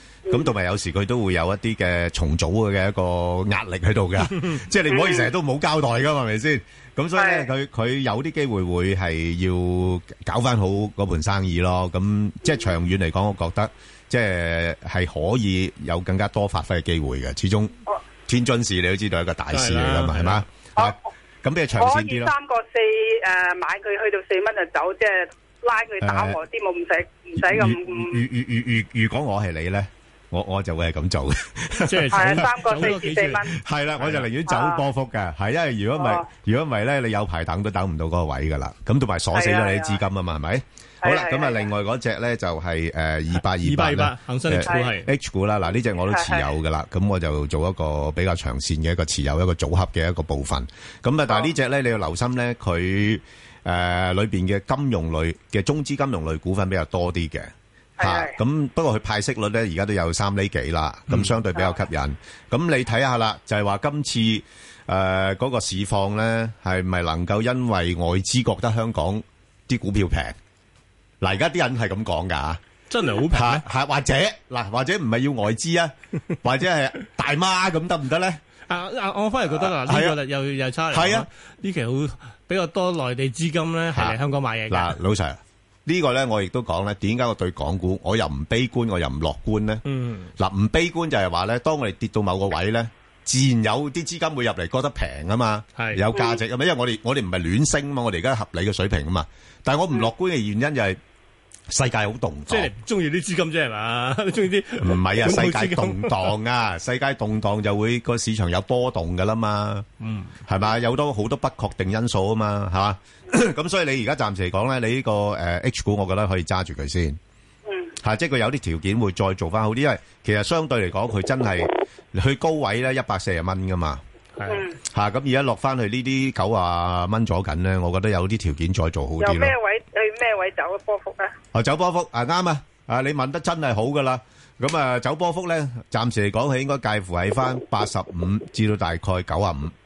咁同埋有時佢都會有一啲嘅重組嘅一個壓力喺度 㗎，即係你唔可以成日都冇交代㗎嘛，係咪先？咁所以咧，佢佢有啲機會會係要搞翻好嗰盤生意咯。咁即係長遠嚟講，我覺得即係係可以有更加多發揮嘅機會嘅。始終天津市你都知道係一個大市嚟㗎嘛，係嘛？啊咁你長我可線以啲咯。三個四誒買佢，去到四蚊就走，即係拉佢打和啲，冇唔使唔使咁如如如如如如果我係你咧，我我就會係咁做嘅，即係走係啊三個四走多幾至四蚊轉係啦，我就寧願走波幅嘅，係因為如果唔係，如果唔係咧，你有排等都等唔到嗰個位噶啦，咁同埋鎖死係啊咗你啲資金啊嘛，係咪？好啦，咁啊，另外嗰只咧就係誒二八二八2828恒生 H 股係 H 股啦，嗱呢只我都持有噶啦，咁我就做一個比較長線嘅一個持有一個組合嘅一個部分。咁啊，但係呢只咧你要留心咧，佢呃誒裏邊嘅金融類嘅中資金融類股份比較多啲嘅。吓，咁不過佢派息率咧，而家都有三厘幾啦，咁相對比較吸引。咁你睇下啦，就係話今次誒嗰個市況咧，係咪能夠因為外資覺得香港啲股票平？嗱，而家啲人係咁講㗎，真係好平啊，係或者嗱，或者唔係要外 資啊，或者係大媽咁得唔得咧？啊啊！我反而覺得嗱，係啊呢個又又差嚟講。係啊呢期好比較多內地資金咧，係嚟香港買嘢㗎。嗱，老 Sir，呢個咧我亦都講咧，點解我對港股我又唔悲觀，我又唔樂觀咧？嗯，嗱，唔悲觀就係話咧，當我哋跌到某個位咧，自然有啲資金會入嚟覺得平啊嘛，係有價值啊嘛，因為我哋我哋唔係亂升啊嘛，我哋而家合理嘅水平啊嘛。但係嗯我唔樂觀嘅原因就係世界好動即係盪你。唔中意啲資金啫係嘛？ 你中意啲唔係啊，恐怖世資界金動盪啊，世界動盪就會個市場有波動噶啦嘛，嗯，係嘛，有多好多不確定因素啊嘛，係嘛，咁所以你而家暫時嚟講咧，你呢個誒 H 股，我覺得可以揸住佢先，嗯，嚇，即係佢有啲條件會再做翻好啲，因為其實相對嚟講，佢真係去高位咧一百四十蚊噶嘛。嗯，嚇咁而家落翻去呢啲九啊蚊左緊咧，我覺得有啲條件再做好由啲咯咩。位去咩位走啊波幅啊？啊，走波幅啊，啱啊，啊你問得真係好噶啦。咁啊，走波幅咧，暫時嚟講，佢應該介乎喺翻八十五至到大概九啊五，